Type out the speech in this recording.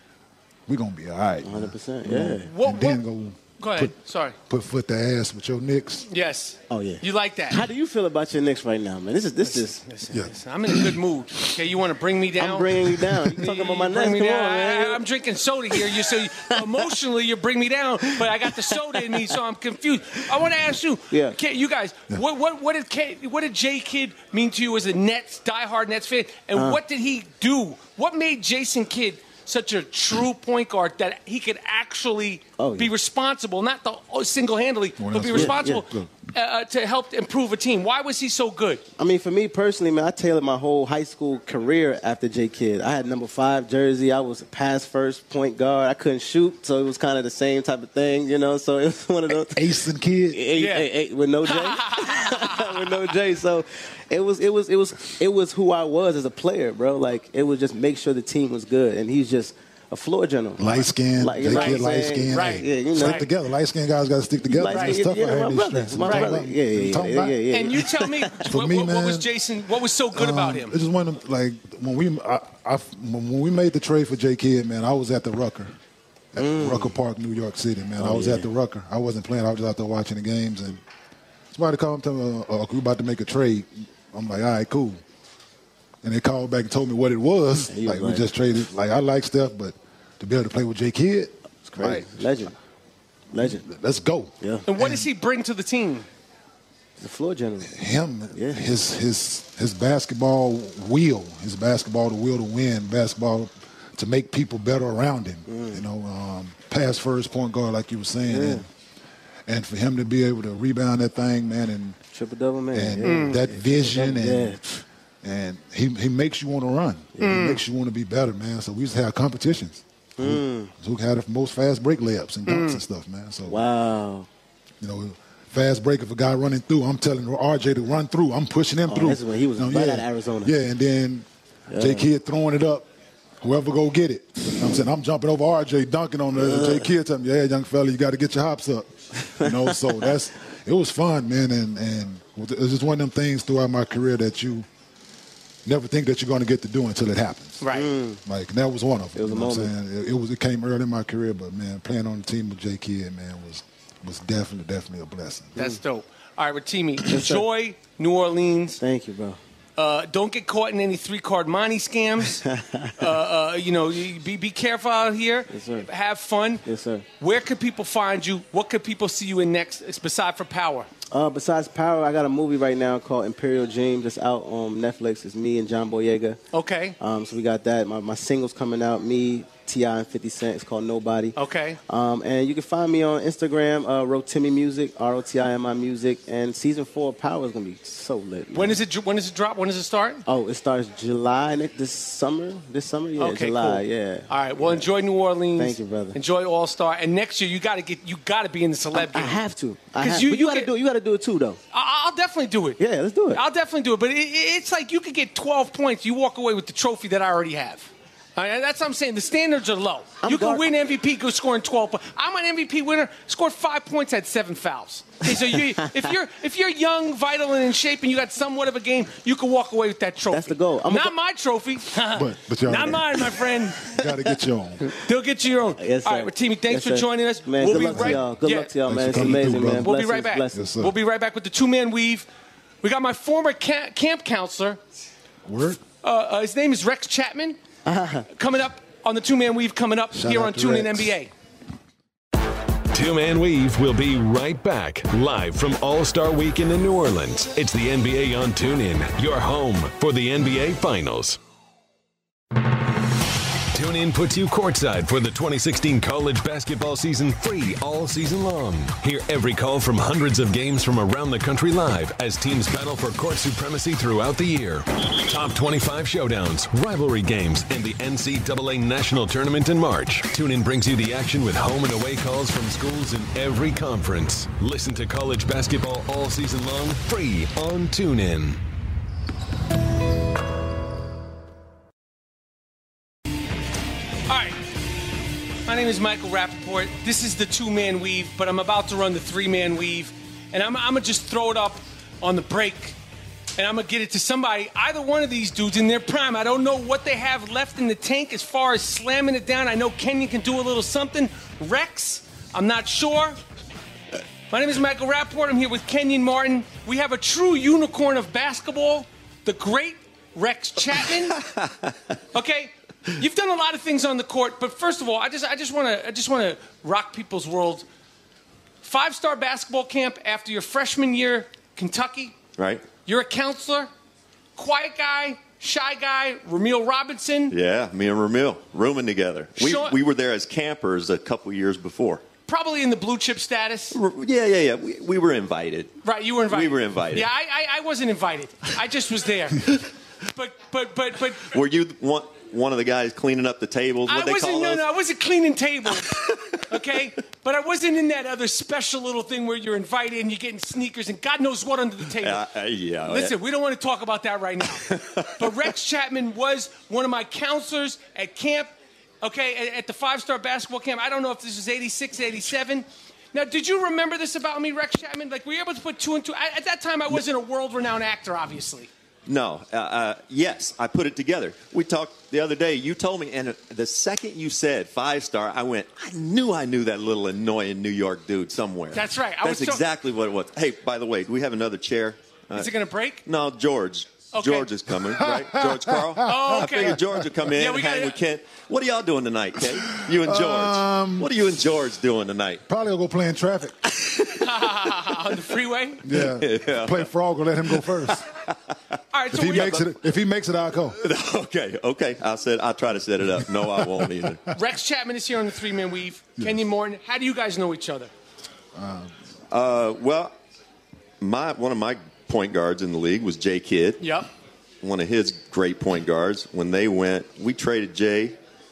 we're gonna be all right. man. 100%. Yeah. And What, then what- go Go ahead. Sorry. put foot to ass with your Knicks. Yes. Oh, yeah. You like that? How do you feel about your Knicks right now, man? This is this is. Yeah. Listen, I'm in a good mood. Okay, you want to bring me down? I'm bringing you down. You talking about my You bring Knicks? me Come on, down. I, man. am drinking soda here. You so emotionally you bring me down, but I got the soda in me, so I'm confused. I want to ask you, Yeah. Kid- you guys, what what what did K, what did J Kidd mean to you as a Nets diehard Nets fan, and Uh-huh. what did he do? What made Jason Kidd such a true point guard that he could actually Oh, yeah. be responsible, not the oh, single-handedly, Well, but be that's- Yeah, responsible Uh, uh, to help improve a team? Why was he so good? I mean, for me personally, man, I tailored my whole high school career after J Kidd. I had number five jersey. I was pass first point guard. I couldn't shoot, so it was kind of the same type of thing, you know. So it was one of those. Ace and Kid. eight, Yeah. eight, eight with no J, with no J. So it was, it was, it was, it was who I was as a player, bro. Like it was just make sure the team was good, and he's just a floor general, Light skin, Like, you J know what Kidd, I'm light saying? skin. Right. Yeah, Hey, you know. stick Right. together. Light skin guys got to stick together. Light It's skin- tough yeah, out here my in these brother, streets. my I'm talking brother. about- Yeah, yeah, I'm talking yeah, about- yeah, yeah. And you tell me, what, me, what, what was man, Jason? What was so good about Um, him? It's just one of them, like when we I, I, when when we made the trade for J Kidd, man. I was at the Rucker, at Mm. Rucker Park, New York City, man. Oh, I was at the Rucker. I wasn't playing. I was just out there watching the games, and somebody called me, and told me, uh, uh, "We about to make a trade." I'm like, "All right, cool." And they called back and told me what it was. he was Like, like- we just traded. Like I like stuff, but to be able to play with J Kidd, it's Crazy. legend, legend. let's go. Yeah, And what does he bring to the team? the floor general. him Yeah. his his his basketball will, his basketball the will to win, basketball to make people better around him. Mm. You know, um, pass first point guard like you were saying, and, and for him to be able to rebound that thing, man, and Triple double man. and yeah. Mm. that vision Yeah. Mm. and. And he, he makes you want to run. He makes you want to be better, man. So we used to have competitions. Who, who had the most fast break layups and dunks and stuff, man. So Mm. Wow. you know, fast break if a guy running through, I'm telling RJ to run through. I'm pushing him through. this is Oh, when he was You know, right out of Arizona. Yeah, and then J Kid throwing it up. Whoever go get it. You know what I'm saying I'm jumping over RJ, dunking on the J Kid telling me, "Yeah, young fella, you got to get your hops up." You know, so that's it was fun, man, and and it was just one of them things throughout my career that you never think that you're going to get to do until it happens. Right. Like and that was one of them. Mm. It was a you know what I'm moment. saying? It, it was it came early in my career, but man, playing on the team with J Kidd, man, was was definitely definitely a blessing. That's dope. All right, Ratimi, enjoy New Orleans. Thank you, bro. Uh, don't get caught in any three card money scams. uh, uh, you know, you- be, be careful out here. Yes, sir. Have fun. Yes, sir. Where can people find you? What could people see you in next, beside for power? Uh, besides Power, I got a movie right now called Imperial Dream that's out on Netflix. It's me and John Boyega. Okay. Um, so we got that. My, my single's coming out. Me, Ti, and Fifty Cent. It's called Nobody. Okay. Um, and you can find me on Instagram, uh, Rotimi Music, R O T I M I Music. And season four of Power is gonna be so lit. man. When is it? dr- When does it drop? When does it start? Oh, it starts July next, this summer. This summer, yeah, okay. July, cool. yeah. All right. Well, enjoy New Orleans. Thank you, brother. Enjoy All Star. And next year, you got to get. You got to be in the celeb. I game. have to. I 'Cause have, you- but you you, gotta get- do. You gotta do it too, though. I- I'll definitely do it. Yeah, let's do it. I'll definitely do it. But it, it, it's like you could get 12 points, you walk away with the trophy that I already have. All right, that's what I'm saying. The standards are low. I'm you can guard- win MVP go scoring 12 points. I'm an MVP winner, scored five points, had seven fouls. Okay, so you, if you're if you're young, vital, and in shape, and you got somewhat of a game, you can walk away with that trophy. That's the goal. I'm a- Not my trophy. But- but y'all- Not mine, my friend. Got to get your own. They'll get you your own. Yes, sir. All right, Ratimi, thanks Yes, for sir. joining us. Man, we'll good be luck right. to y'all. Good yeah. luck to y'all, Thanks man. for It's coming through, amazing, brother. man. We'll Blessings, be right back. blessings. sir. We'll be right back with the two man weave. We got my former ca- camp counselor. Word. Uh, uh, his name is Rex Chapman. Uh-huh. Coming up on the two man weave. Coming up Shout here out on to Tune In Rex. NBA. Two Man Weave will be right back, live from All Star Weekend in New Orleans. It's the NBA on TuneIn, your home for the NBA Finals. Two TuneIn puts you courtside for the 2016 college basketball season free all season long. Hear every call from hundreds of games from around the country live as teams battle for court supremacy throughout the year. Top 25 showdowns, rivalry games, and the NCAA National Tournament in March. TuneIn brings you the action with home and away calls from schools in every conference. Listen to college basketball all season long free on TuneIn. All right. My name is Michael Rappaport. This is the two man weave, but I'm about to run the three man weave. And I'm, I'm going to just throw it up on the break. And I'm going to get it to somebody, either one of these dudes in their prime. I don't know what they have left in the tank as far as slamming it down. I know Kenyon can do a little something. Rex, I'm not sure. My name is Michael Rapport. I'm here with Kenyon Martin. We have a true unicorn of basketball, the great Rex Chapman. Okay, you've done a lot of things on the court, but first of all, I just I just want to I just want to rock people's world. Five star basketball camp after your freshman year, Kentucky. Right? You're a counselor, quiet guy, shy guy, Ramil Robinson. Yeah, me and Ramil rooming together. We, Sure. we were there as campers a couple years before. Probably in the blue chip status. R- Yeah, yeah, yeah. We, we were invited. Right, you were invited. We were invited. Yeah, I, I, I wasn't invited. I just was there. but but but but Were you one, one of the guys cleaning up the tables? What I they wasn't. call no, those? no, I wasn't cleaning tables. okay, but I wasn't in that other special little thing where you're invited and you're getting sneakers and God knows what under the table. Uh, uh, yeah. Listen, we don't want to talk about that right now. but Rex Chapman was one of my counselors at camp, okay, at, at the five star basketball camp. I don't know if this was 86, 87. Now, did you remember this about me, Rex Chapman? Like, were you able to put two and two? I, at that time, I wasn't a world renowned actor, obviously. No. Uh, uh, yes, I put it together. We talked the other day. You told me, and the second you said five star, I went, I knew I knew that little annoying New York dude somewhere. That's right. I That's was so- exactly what it was. Hey, by the way, do we have another chair? Uh, Is it going to break? No, George. Okay. George is coming, right? George Carl. Oh, I okay. figured George would come in Yeah, we and hang gotta- with Kent. What are y'all doing tonight, Kate? You and George. Um, what are you and George doing tonight? Probably will go play in traffic. uh, On the freeway? Yeah. Play frog or let him go first. All right, If so he we, makes it, if he makes it, I'll go. okay, okay. I said I try to set it up. No, I won't either. Rex Chapman is here on the three man weave. Kenyon Morton, how do you guys know each other? Uh, well, my one of my point guards in the league was Jay Kidd. Yep. One of his great point guards. When they went, we traded Jay.